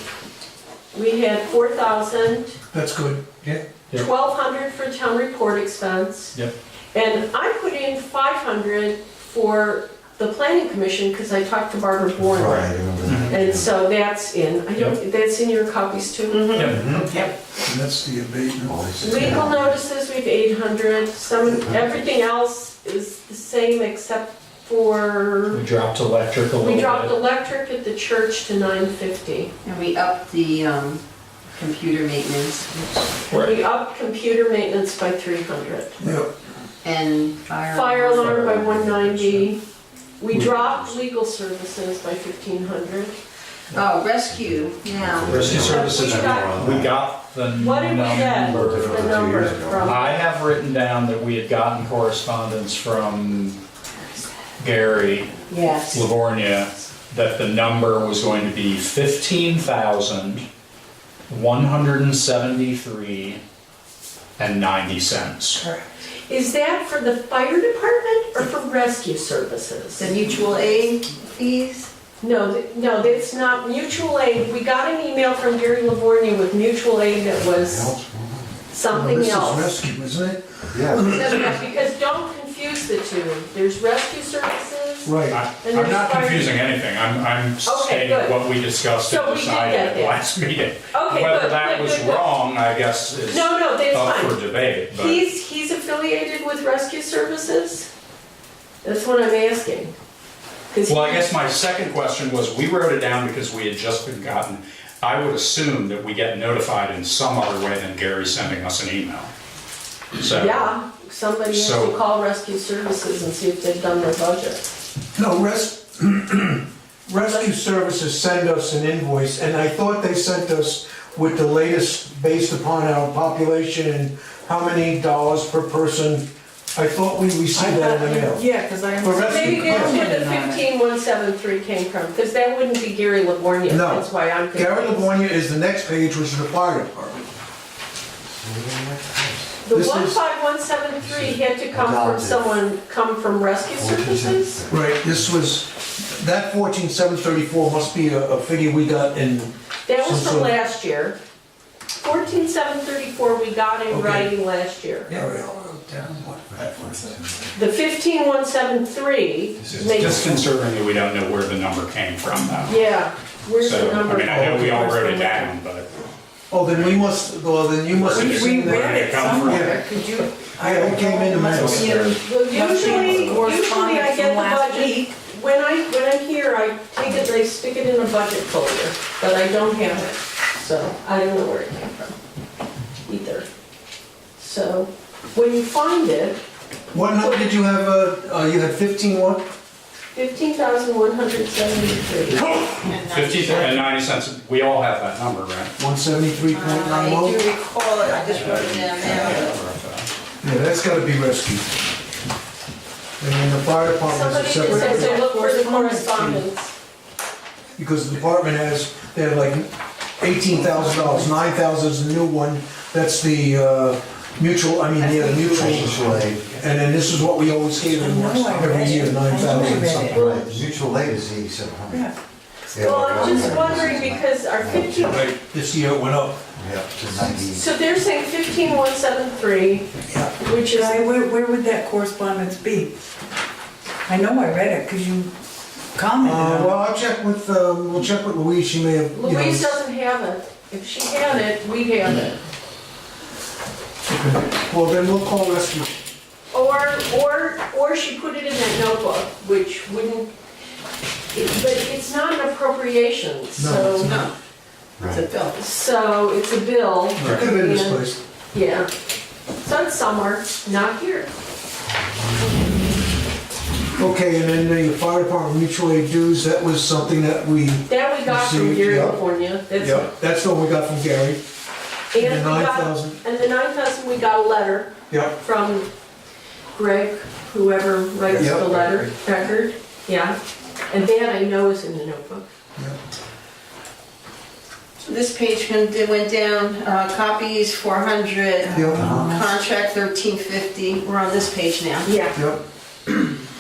We had four thousand, That's good, yeah. Yeah. twelve hundred for town report expense. Yep. And I put in five hundred for the planning commission, because I talked to Barbara Bourne. Right, I remember that. And so that's in, I don't, that's in your copies too. Yep. Yep. And that's the abatement. Oh, it's- Legal notices, we've eight hundred, some, everything else is the same except for, We dropped electric a little bit. we dropped electric at the church to nine fifty. And we upped the um, computer maintenance Right. We upped computer maintenance by 300. Yep, and fire. Fire alarm. alarm by 190. We dropped legal services by 1,500. Oh, rescue, yeah. Rescue services, We got- we got the What did we get? number. From The two number years ago. from, I have written down that we had gotten correspondence from Gary Yes. Livornia that the number was going to be fifteen thousand, one hundred and seventy-three and ninety cents. is that for the fire department or for rescue services? The mutual aid fees? No, th- no, that's not mutual aid. We got an email from Gary Livornia with mutual aid that was Helps. Well, something this is else. rescue, isn't it? Yeah, No, no, Because don't confuse the two. There's rescue services. Right, I- I'm not confusing anything, I'm, I'm stating good. what we discussed So and we did decided get at there. last meeting. Okay, Whether good, that good, was good, good. wrong, I guess, is No, no, that's uh, up fine. for debate, but He's, he's affiliated with Rescue Services? That's what I'm asking. 'Cause he- Well, I guess my second question was, we wrote it down because we had just been gotten, I would assume that we get notified in some other way than Gary sending us an email. So. Yeah, somebody has to So- call Rescue Services and see if they've done their budget. no, res, rescue services send us an invoice, and I thought they sent us with the latest based upon our population and how many dollars per person. I thought we received that in the mail. Yeah, because I. For rescue Maybe that's where the Commented on it. fifteen one seven three came from, because that wouldn't be Gary Livornia, No. that's why I'm confused. Gary Livornia is the next page, which is the fire department. The this is- one five one seven three had to come from Adopted. someone, come from Rescue Services? Right, this was, that fourteen seven thirty-four must be a, a figure we got in, That was So- from so- last year. Fourteen seven thirty-four, we got in Okay. writing last year. yeah, we all wrote down what. The fifteen one seven three It's makes, disconcerting that we don't know where the number came from though. yeah, where's So, the I number? mean, I know we all Where's the wrote it number? down, but. Oh, then we must, well, then you must. We, have we seen that. read it somewhere, Yeah. could you? Yeah, it came in the mail. Well, usually, usually I get Correspondence from the last budget, week. when I, when I'm here, I take it, I stick it in a budget folder, but I don't have it, so I don't know where it came from either. So, when you find it, What number did you have, uh, uh, you had fifteen what? fifteen thousand one hundred seventy-three. Fifty and ninety cents, we all have that number, right? One seventy-three point Uh, I nine do oh? recall it, I just wrote it down now. Yeah, that's gotta be rescued. And then the fire department Somebody is a just says separate, they look for the Correspondence. correspondence. because the department has, they have like eighteen thousand dollars, nine thousand is the new one. That's the, uh, mutual, I mean, yeah, the mutual. Mutual aid, And then this is what we always gave them I know I read every year, it. I know I nine thousand read it. something. right, mutual aid is eighty-seven hundred. Well, I'm just wondering because our fifteen, Right, this year it went up. Yeah, to ninety, so they're saying fifteen one seven three, which is, Guy, where, where would that correspondence be? I know I read it, because you commented Uh, on well, I'll check with, um, we'll check with Louise, she may have, you know. Louise uh, doesn't have it. If she had it, we'd have it. Well, then we'll call rescue. Or, or, or she put it in that notebook, which wouldn't, it- but it's not an appropriation, No, it's so, No, it's a right. bill. so it's a bill. It could have been this Yeah. place. Yeah. So it's somewhere, not here. Okay, and then the fire department mutual aid dues, that was something that we, That we got from Received, Gary, yeah. California. That's yep, that's the one we got from Gary. And we The got, 9,000. and the nine thousand, we got a letter. Yep, from Greg, whoever writes Yeah. the letter, record, yeah. And that I know is in the notebook. This page went went down, uh, copies 400, Uh-huh. yep, contract 1350, we're on this page now. Yeah. yep.